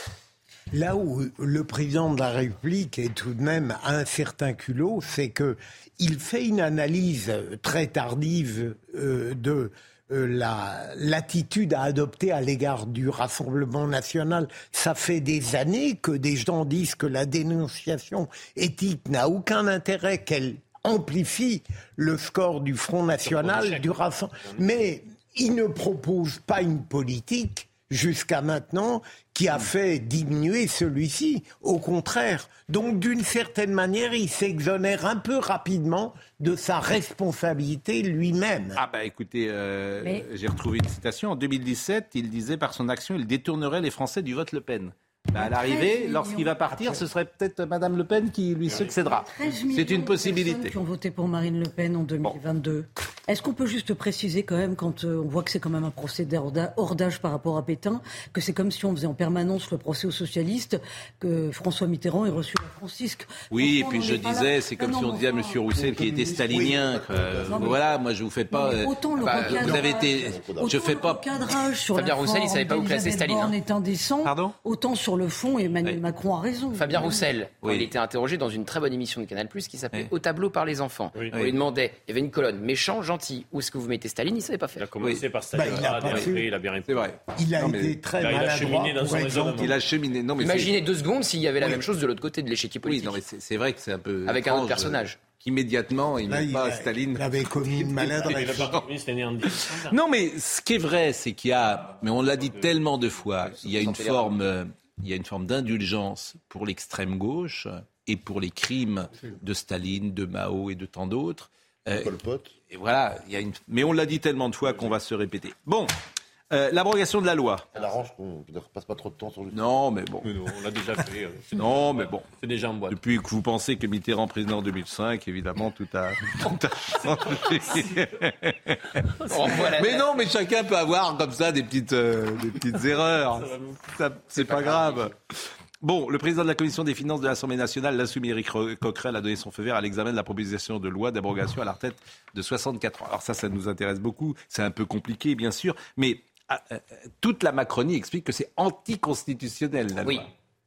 Là où le président de la République est tout de même un certain culot, c'est que il fait une analyse très tardive de la l'attitude à adopter à l'égard du Rassemblement national. Ça fait des années que des gens disent que la dénonciation éthique n'a aucun intérêt, qu'elle amplifie le score du Front National, du Rassemblement. Mais il ne propose pas une politique jusqu'à maintenant qui a fait diminuer celui-ci. Au contraire. Donc, d'une certaine manière, il s'exonère un peu rapidement de sa responsabilité lui-même. Ah bah écoutez, euh, Mais- j'ai retrouvé une citation. En 2017, il disait par son action, il détournerait les Français du vote Le Pen. Bah, à l'arrivée, lorsqu'il va partir, ce serait peut-être Madame Le Pen qui lui succédera. 13 C'est une possibilité. qui ont voté pour Marine Le Pen en 2022. Est-ce qu'on peut juste préciser quand même, quand euh, on voit que c'est quand même un procès hordage par rapport à Pétain, que c'est comme si on faisait en permanence le procès aux socialistes, que François Mitterrand ait reçu la Francisque? Oui, et puis je disais, c'est comme non, si on disait à M. Roussel qui était stalinien. que, euh, Non, mais- voilà, moi je vous fais pas. Mais euh, autant le bah, vous avez été. autant Je fais le pas. recadrage sur Fabien la Roussel, il savait pas où classer Staline, hein. est indécent. Pardon? Autant sur le fond, Emmanuel Oui. Macron a raison. Fabien Roussel, Oui. il était interrogé dans une très bonne émission de Canal+, qui s'appelait Oui. Au tableau par les enfants. Oui. On lui demandait, il y avait une colonne, méchant, gentil, où est-ce que vous mettez Staline? Il savait pas Il a faire. commencé par Bah, il a pas et fait. il a bien C'est vrai. Il a Non, mais- été très Il a- il a maladroit, cheminé dans pour son exemple. raisonnement. Il a cheminé. Non, mais Imaginez deux secondes s'il y avait la même chose de l'autre côté de l'échiquier Oui, politique. non, mais c'est c'est vrai que c'est un peu. Avec un autre personnage. euh, Qu'immédiatement, il il, pas a- Staline. il avait commis une maladresse. Parti communiste est né en 1920. Non, mais ce qui est vrai, c'est qu'il y a, mais on l'a dit tellement de fois, il y a une forme, euh, il y a une forme d'indulgence pour l'extrême gauche et pour les crimes de Staline, de Mao et de tant d'autres. Euh, Pol Pot. et voilà, il y a une, mais on l'a dit tellement de fois qu'on va se répéter. Bon, euh, l'abrogation de la loi. Elle arrange qu'on ne repasse pas trop de temps sur le Non, mais bon. Mais non, on l'a déjà fait. euh, Non, mais bon. C'est déjà en boîte. Depuis que vous pensez que Mitterrand président en 2005, évidemment, tout a, tout a changé. Mais non, mais chacun peut avoir comme ça des petites, euh, des petites erreurs. Ça, C'est pas, grave. Bon, le président de la commission des finances de l'Assemblée nationale, l'insoumis Éric Ro- Coquerel, a donné son feu vert à l'examen de la proposition de loi d'abrogation à la retraite de 64 ans. Alors ça, ça nous intéresse beaucoup. C'est un peu compliqué, bien sûr, mais toute la Macronie explique que c'est anticonstitutionnel, la loi. Oui.